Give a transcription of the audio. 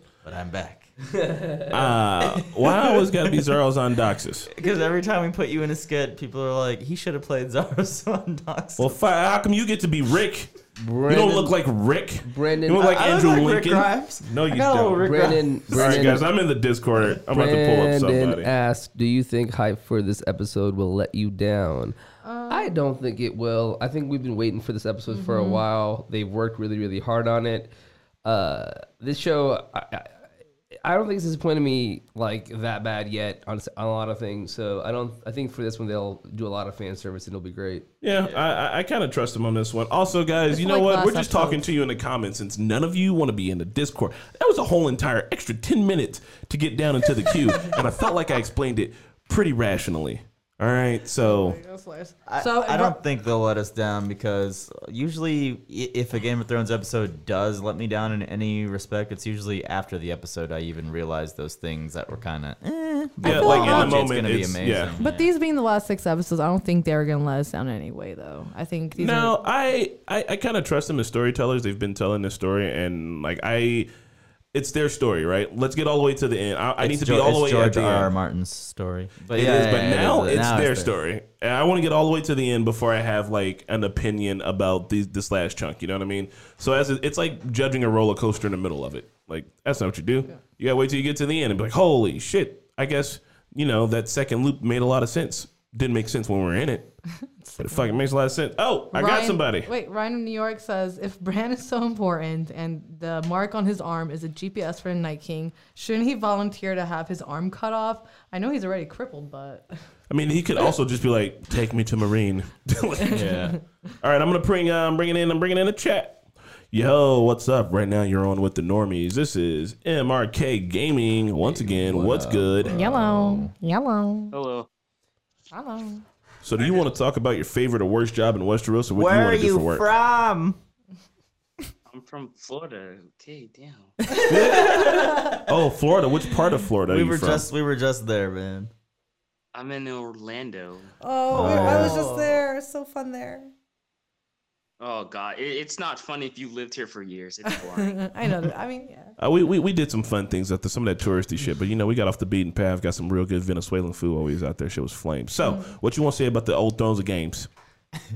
but I'm back. Uh, why I always gotta be Zeros on Doxus? Because every time we put you in a skit, people are like, he should have played Zarazon Doxus. Well, fi- how come you get to be Rick? you don't look like Rick. Brandon- you look like I- I look Andrew like Rick Lincoln. Grimes. No, you I got a little don't. Rick- Brandon. All right, Brandon. guys, I'm in the Discord. I'm about to pull up Brandon somebody. asked, "Do you think hype for this episode will let you down?" I don't think it will. I think we've been waiting for this episode for a while. They've worked really, really hard on it. Uh, this show, I, I, I don't think it's disappointed me like that bad yet on, s- on a lot of things. So I don't. I think for this one, they'll do a lot of fan service and it'll be great. Yeah, I, I- I kind of trust him on this one. Also, guys, you It's know like what? last We're just episode. talking to you in the comments since none of you want to be in the Discord. That was a whole entire extra 10 minutes to get down into the queue, and I felt like I explained it pretty rationally. All right, so I, so I don't think they'll let us down because usually, i- if a Game of Thrones episode does let me down in any respect, it's usually after the episode I even realize those things that were kind of. Eh, yeah, But like in when you the watch it, moment, gonna it's- yeah. But these being the last six episodes, I don't think they were gonna let us down anyway. Though I think these. are- No, I I, I kind of trust them as storytellers. They've been telling this story, and like I, it's their story, right? Let's get all the way to the end. I, I need It's to Geo- be all the it's way George at the R. R. end. Martin's story. But It is, yeah, but yeah, now yeah, it's their theirs. story. And I want to get all the way to the end before I have like an opinion about these, this last chunk. You know what I mean? So as it- it's like judging a roller coaster in the middle of it. Like that's not what you do. You gotta wait till you get to the end and be like, holy shit! I guess you know that second loop made a lot of sense. Didn't make sense when we were in it, but it fucking makes a lot of sense. Oh, I got Ryan- somebody. Wait, Ryan of New York says if Bran is so important and the mark on his arm is a GPS for the Night King, shouldn't he volunteer to have his arm cut off? I know he's already crippled, but I mean, he could also just be like, "Take me to Marine." Like, Yeah. All right, I'm gonna bring. Uh, I'm bringing in. I'm bringing in a chat. Yo, what's up? Right now, you're on with the normies. This is MRK Gaming once again. what's good? yellow, yellow, Hello. yellow. So, do you want to talk about your favorite or worst job in Westeros, or what you Where are want to do you for work? from? I'm from Florida. Okay, damn. Oh, Florida. Which part of Florida We are you were from? just we were just there, man. I'm in Orlando. Oh, I was just there. It's so fun there. Oh god, it, it's not funny if you lived here for years. It's boring. I know. That. I mean, yeah. Uh, we, we we did some fun things out there, some of that touristy shit, but you know we got off the beaten path. Got some real good Venezuelan food always out there. Shit was flame. So, Mm. what you want to say about the old Thrones of Games?